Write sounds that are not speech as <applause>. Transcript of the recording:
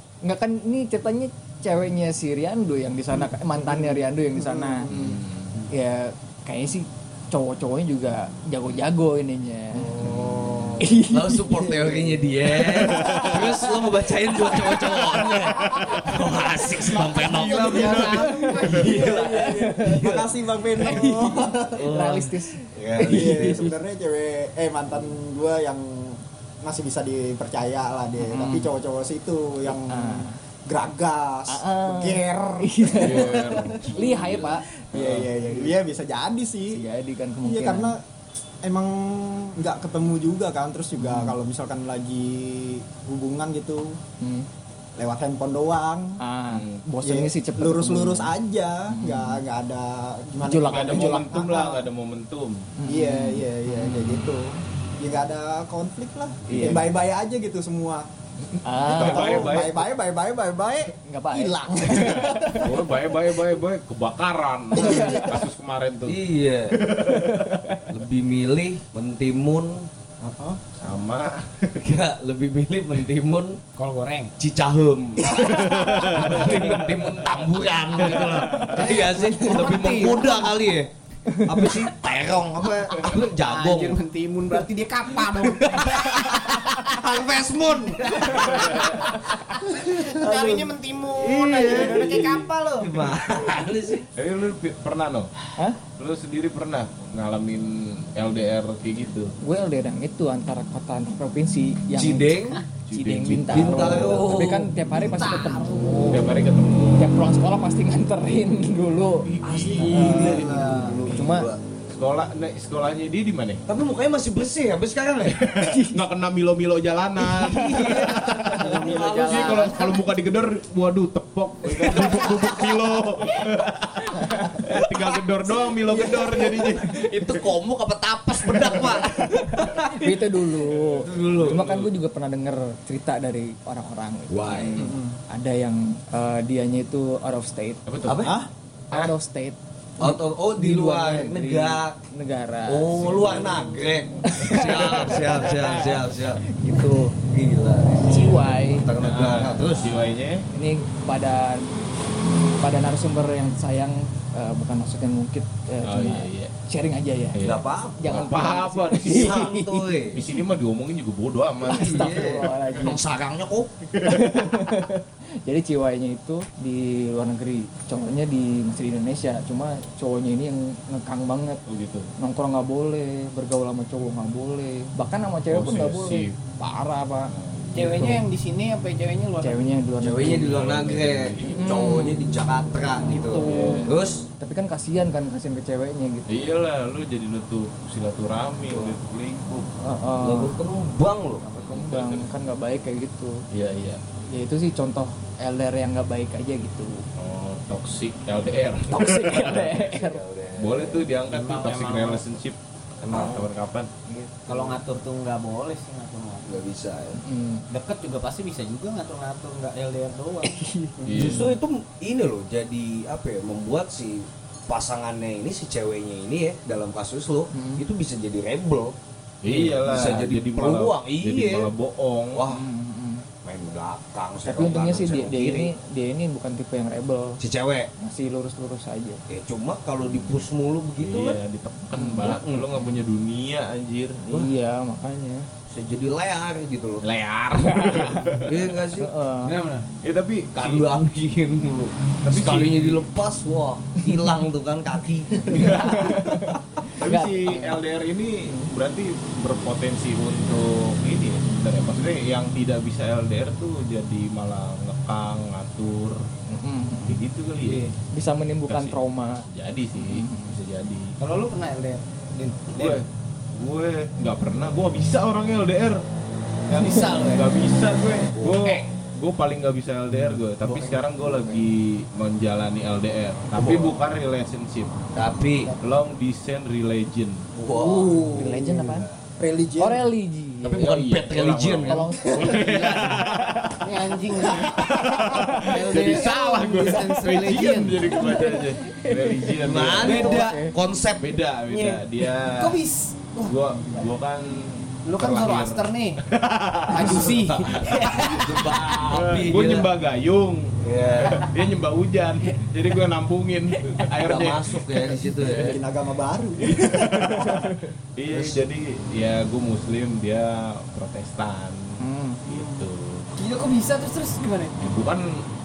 Enggak kan ini ceritanya ceweknya si Riando yang di sana Hmm. eh, mantannya Riando yang di sana. Hmm. Ya kayaknya sih cowok-cowoknya juga jago-jago ininya. Oh. Iya, Lalu support teorinya dia. Terus lo mau bacain buat cowok-cowoknya. Oh, asik sih Bang Penong. Gila, biasa. Iya. makasih bang Beno Realistis. <laughs> iya sebenarnya cewek eh mantan gue yang masih bisa dipercaya lah dia tapi cowok-cowok sih itu yang geragas Ah, ah. ger Lihai, Pak. iya iya iya Iya, bisa jadi sih Jadi kan kemungkinan. Iya karena emang nggak ketemu juga kan terus juga kalau misalkan lagi hubungan gitu Hmm. lewat handphone doang Ah, bosannya Ya, sih cepet Ah, lurus-lurus aja nggak nggak ada gimana Ah, Julak Gak ada Julak. momentum lah Gak ada momentum iya iya iya kayak gitu ya nggak ada konflik lah Iya. ya bye-bye aja gitu semua ketemu. Ah, Bye-bye, bye-bye bye. bye-bye bye-bye bye-bye nggak apa hilang Oh bye bye bye bye Kebakaran Kasus kemarin tuh Iya. Lebih milih mentimun Sama Enggak, lebih milih mentimun Kol goreng. Cicahem. mentimun tamburan gitu loh. Iya sih, lebih menggoda kali ya. apa sih terong apa apa jagong Anjir mentimun berarti dia kapa dong. harvest moon Nyarinya mentimun aja. Udah kayak kapa loh. gimana sih Tapi lu pi- pernah no? Hah? Lu sendiri pernah ngalamin LDR kayak gitu? Gue LDR itu antara kota antar provinsi yang cideng Cideng Cideng, Bintaro. Bintaro. Tapi kan tiap hari pasti ketemu. Tiap hari ketemu. Tiap pulang sekolah pasti nganterin dulu. Cuma Sekolah, nah, sekolahnya dia di mana? tapi mukanya masih bersih habis sekarang ya <laughs> Iya, Nggak kena milo-milo jalanan. Halus sih kalau kalau muka digedor, waduh tepok, bubuk-bubuk milo. Tinggal gedor doang, milo Iya. gedor jadinya. itu komuk apa tapas bedak pak itu dulu. Cuma kan gue juga pernah denger cerita dari orang-orang. gitu. why Mm-mm. Ada yang eh, dianya itu out of state. Apa tuh? apa Out of state. out of- oh di luar negeri, negara negara. oh luar nagrek siap siap siap siap siap Gitu. gila Ciwai. tentang Nah, negara terus Jiwanya Ini pada pada narasumber yang sayang eh, bukan maksudnya mungkin eh, Oh, cuma iya, iya. sharing aja ya. Iya. nggak apa Jangan apa-apa di sini. Iya. Di santuy sini mah diomongin juga bodoh amat. Iya, Astagfirullahaladzim. Emang sarangnya kok <laughs> Jadi ciwainya itu di luar negeri, cowoknya di masih di Indonesia, cuma cowoknya ini yang ngekang banget, Oh gitu. nongkrong nggak boleh, bergaul sama cowok nggak boleh, bahkan sama cewek Oh, pun nggak boleh, posesif. parah pak. Ceweknya yang di sini apa ceweknya luar? Ceweknya yang di luar negeri. ceweknya di luar negeri Hmm. cowoknya di Jakarta gitu terus Tapi kan kasihan kan kasihan ke ceweknya Iya. gitu. Iyalah, lu jadi nutup silaturahmi, nutup lingkup. Heeh. lagu kerubang loh Kembang, kan nggak baik kayak gitu. Iya iya. Ya itu sih contoh LDR yang nggak baik aja gitu. Oh, toxic LDR. Toxic LDR. Boleh tuh diangkat tuh toxic relationship. Kenal kapan-kapan. Kalau ngatur tuh nggak boleh sih ngatur ngatur. nggak bisa ya Hmm. Deket juga pasti bisa juga ngatur ngatur nggak LDR doang. Iya. justru itu ini loh jadi apa ya membuat si pasangannya ini si ceweknya ini ya dalam kasus lo Hmm. itu bisa jadi rebel Iyalah, bisa jadi, malah- peluang Iya Jadi iya malah bohong. wah hmm, hmm. main belakang Tapi serong untungnya kanan, sih dia, serong dia kiri. ini dia ini bukan tipe yang rebel, si cewek masih lurus-lurus aja. ya cuma kalau di push mulu begitu iya, kan ditekan banget. Lu nggak punya dunia anjir. Iya makanya. bisa jadi lear gitu loh Lear. iya nggak sih Heeh. ya tapi kandangin mulu tapi sekalinya dilepas wah hilang tuh kan kaki tapi si LDR ini berarti berpotensi untuk ini ya sebenarnya. Maksudnya yang tidak bisa LDR tuh jadi malah ngekang, ngatur. Mm-mm. Kayak gitu kali ya. Hmm. Iya. Bisa menimbulkan Kasih. trauma. Jadi sih, bisa jadi. Kalau lu pernah LDR? Din? gue gue nggak pernah gue nggak bisa orangnya LDR Nggak bisa lu ya? Eh. nggak bisa gue gue gue paling nggak bisa LDR gue tapi sekarang gue lagi menjalani LDR tapi bukan relationship tapi long distance religion wah Religion apaan? religion Oh religi. tapi bukan Iya, iya, pet religion kan Tolong Ini anjing lah. jadi salah gue Distance religion. religion jadi kebacanya religion Nah, ya. beda konsep beda beda Iya. dia Kok bisa? gue gue kan Lu kan terlahir- Zoroaster nih. Majusi. Iya. gue nyembah gayung dia nyembah hujan jadi gue nampungin nggak airnya masuk ya di situ ya bikin agama baru iya jadi ya gue muslim dia protestan Hmm. gitu Gila Iya, kok bisa terus terus gimana? itu kan